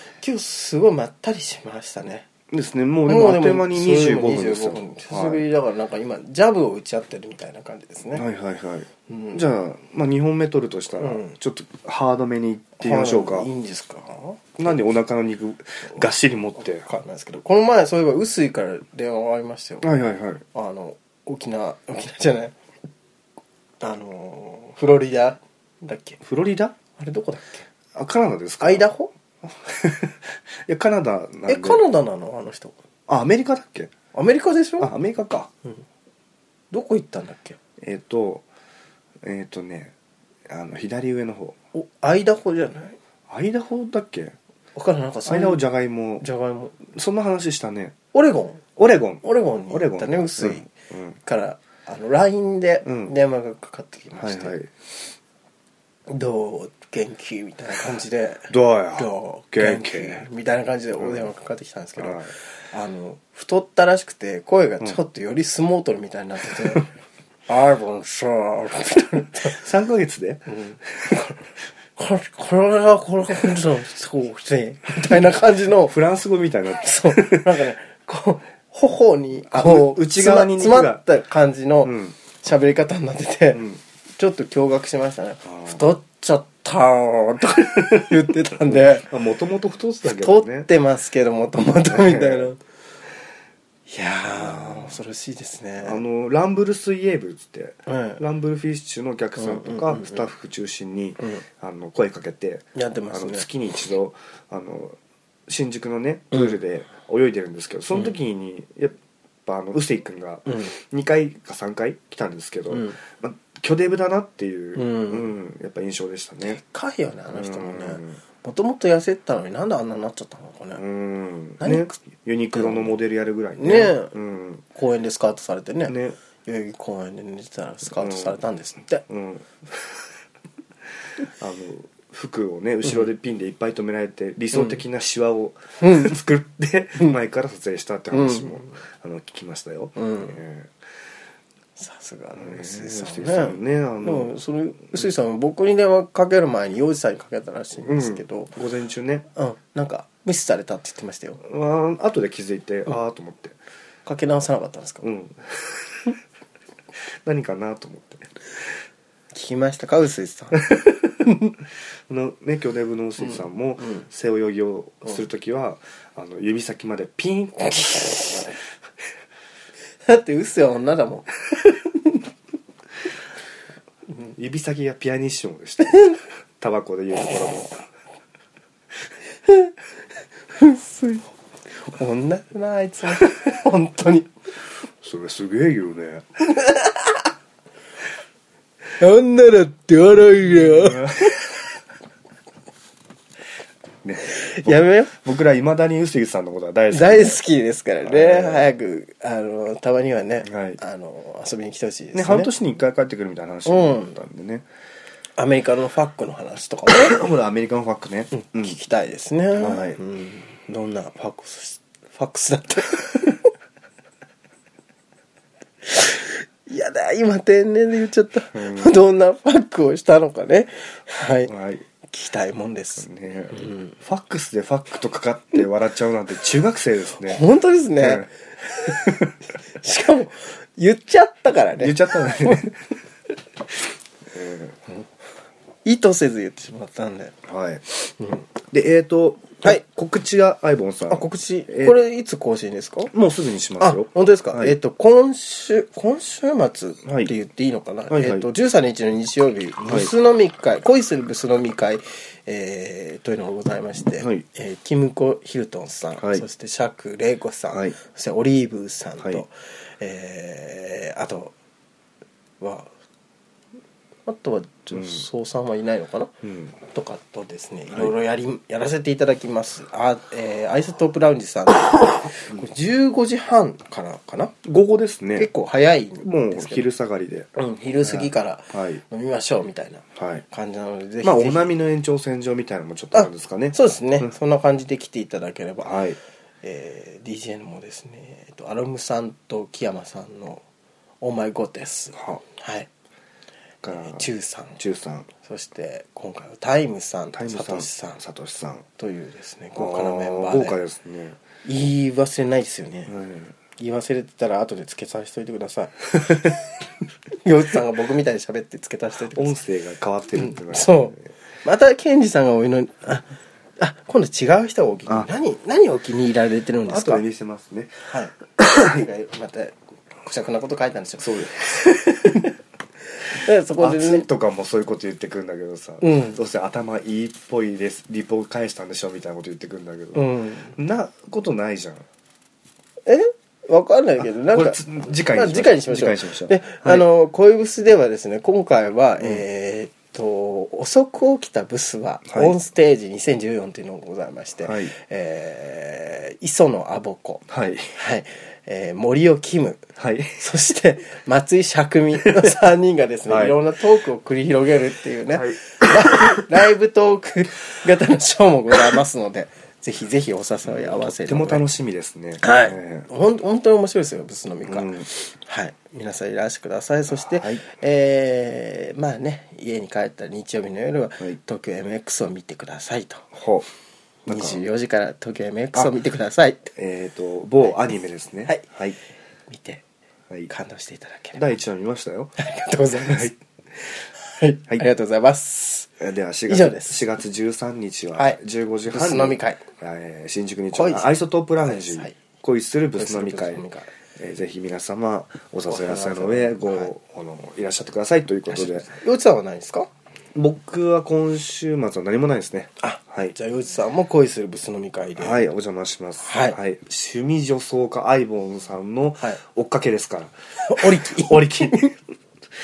今日すごいまったりしましたねですねもうでもあっという間にそういう25の分ですよ25分久しぶりだからなんか今ジャブを打ち合ってるみたいな感じですね、はいはいはい、うんじゃあ,、まあ2本目取るとしたら、うんちょっとハードめにいってみましょうか、はいいいんですかなんでお腹の肉がっしり持ってわかんないですけどこの前そういえば臼井から電話がありましたよ、はいはいはいあの沖縄沖縄じゃないあのフロリダだっけフロリダあれどこだっけあカナダですかアイ ダホいやカナダなんでえカナダなのあの人あアメリカだっけアメリカでしあょアメリカかどこ行ったんだっけえっ、とえっ、とねあの左上の方おアイダホじゃないアイダホだっけわかんないなんかアイダホじゃゃがいもじゃがいもそんな話したねオレゴンオレゴンオレゴンにオレ行ゴっンたね臼井、うんうんからあの LINE でうん電話がかかってきまはしいて、はいどう元気みたいな感じでどうやどう元元気気みたいな感じでお電話かかってきたんですけど、はいあの太ったらしくて声がちょっとより相撲取りみたいになってて「アイボンショー」 3ヶ月で、ここれがこれが本当にそうしてみたいな感じのフランス語みたいになってそうなんかねこう頬にあこうう内側に肉詰がま詰まった感じのうん喋り方になってて、んちょっと驚愕しましたねあー太っちゃったーとか言ってたんでもともと太ってたけ太どねってますけどもともとみたいない やー恐ろしいですねあのランブル水泳部っつって、うんランブルフィッシュのお客さんとかスタッフ中心に、あの声かけてやってますねあの月に一度あの新宿のねプールで泳いでるんですけどその時にやっぱあの臼井君がうん2回か3回来たんですけど、うんまあ、巨デブだなっていう、うんうんやっぱ印象でしたね。かいよねあの人もねうんもともと痩せてたのになんであんなになっちゃったのかね、うん何ね食ってん、ユニクロのモデルやるぐらいねねえうん公園でスカウトされてねね代々木公園で寝てたらスカウトされたんですって、うん、 あの服をね後ろでピンでいっぱい留められて理想的なシワを、 作って前から撮影したって話も、あの聞きましたよ、うんえさすがのえ臼井臼井ささんんねねあでのも、それ臼井さんは僕に電話かける前に洋治さんにかけたらしいんうんですけど、午前中ねうんなんか無視されたって言ってましたよあ後で気づいて、ああと思ってかけ直さなかったんですか、うん 何かなと思って聞きましたか臼井さん あのね巨大部の臼井さんもうん背泳ぎをする時は、あの指先までピンってだって臼井は女だもん指先がピアニッシモ でしたタバコで言うところも女だなあいつも 本当にそれすげえ言うね女だって笑いよ ねやめよう僕らいまだに臼井さんのことは大好き大好きですからね、はい早くあのたまにはね、はいあの遊びに来てほしいですねね半年に1回帰ってくるみたいな話もあったんでね、アメリカのファックの話とか ほらアメリカンファックね、うもん聞きたいですね、はいうんどんなファックスファックスだった いやだ今天然で言っちゃった、 どんなファックをしたのかねはい、はいね聞きたいもんです、ファックスでファックとかかって笑っちゃうなんて中学生ですね本当ですね、しかも言っちゃったから言っねちゃっ たね、え意図せず言ってしまったんでーはい、でえっ、ー、と、はい告知がアイボンさんあ告知えーこれいつ更新ですかもうすぐにしまあすよ本当ですか、はいえっ、と今週今週末はっいて言っていいのかな、はいはいえっ、と13日の日曜日、いブス飲み会恋するブス飲み会、えーというのがございまして、はいえーキムコ・ヒルトンさん、はいそしてシャク・レイコさん、はいそしてオリーブさんと、はいえーあとはあとは女装さんはいないのかな、うんとかとですねいろいろやり、やらせていただきますあ、えーアイソトープラウンジさんこれ15時半からかな午後ですね結構早いんですけどもう昼下がりでうん、昼過ぎからはい飲みましょうみたいなはい感じなので、ぜひまあおぜひ波の延長線上みたいなのもちょっとあるんですかねあそうですね、そんな感じで来ていただければ、はいえー、DJ もですね、えっと、アロムさんと木山さんの「オーマイゴッテス」ははい、かえらー、チュウさん中さんそして今回はタイムさんタイとムサさトんシさんサトシさんというですね豪華なメンバーあで豪華ですね言い忘れないですよね、うん言い忘れてたら後で付け足しといてくだ さい洋一さんが僕みたいに喋って付け足しといてくだ音さ声が変わってるっていそうまた健二さんがお祈りああ今度違う人がお気に入あり何何をお気に入られてるんですあかとはでい見せますね またこしゃくなこと書いたんですよそうです だからそこで熱いねとかもそういうこと言ってくんだけどさ、うんどうせ頭いいっぽいですリポ返したんでしょみたいなこと言ってくんだけど、うんなことないじゃんえわかんないけどなんこれかつ次回まにしましょうあ次回にしましょ次回うにしましょうで、はいあの恋ブスではですね今回は、えーっと遅く起きたブスは、はいオンステージ2014というのがございまして、はいえー磯野あぼこ、はいはいえー森尾キム はいそして松井釈美の3人がですね、はいい、ろんなトークを繰り広げるっていうね、はい ライブトーク型のショーもございますのでぜひぜひお誘い合わせとのても楽しみですねはい、ええほん本当に面白いですよブス飲み会、うんはい皆さんいらしてくださいそして、はいえーまあね家に帰ったら日曜日の夜は、はい東京 MX を見てくださいとほうなんか24時から東京 MX を見てくださいってえっ、と某アニメですねはいはい、見てはい感動していただければ第1話見ましたよ ありがとうございますはい、はいありがとうございますえーでは4以月上です4月13日ははい15時ブ半スに飲み会えー新宿に恋するアイソトープラウンジはい恋するブス飲みブ会ス飲み会えーぜひ皆様お誘いなさいの上ご、はいあのいらっしゃってくださいということでようちさんはないですか僕は今週末は何もないですねあはいじゃあようちさんも恋するブス飲み会で はいお邪魔しますはい趣味女装家アイボンさんのはい追っかけですからオリキ折 り切り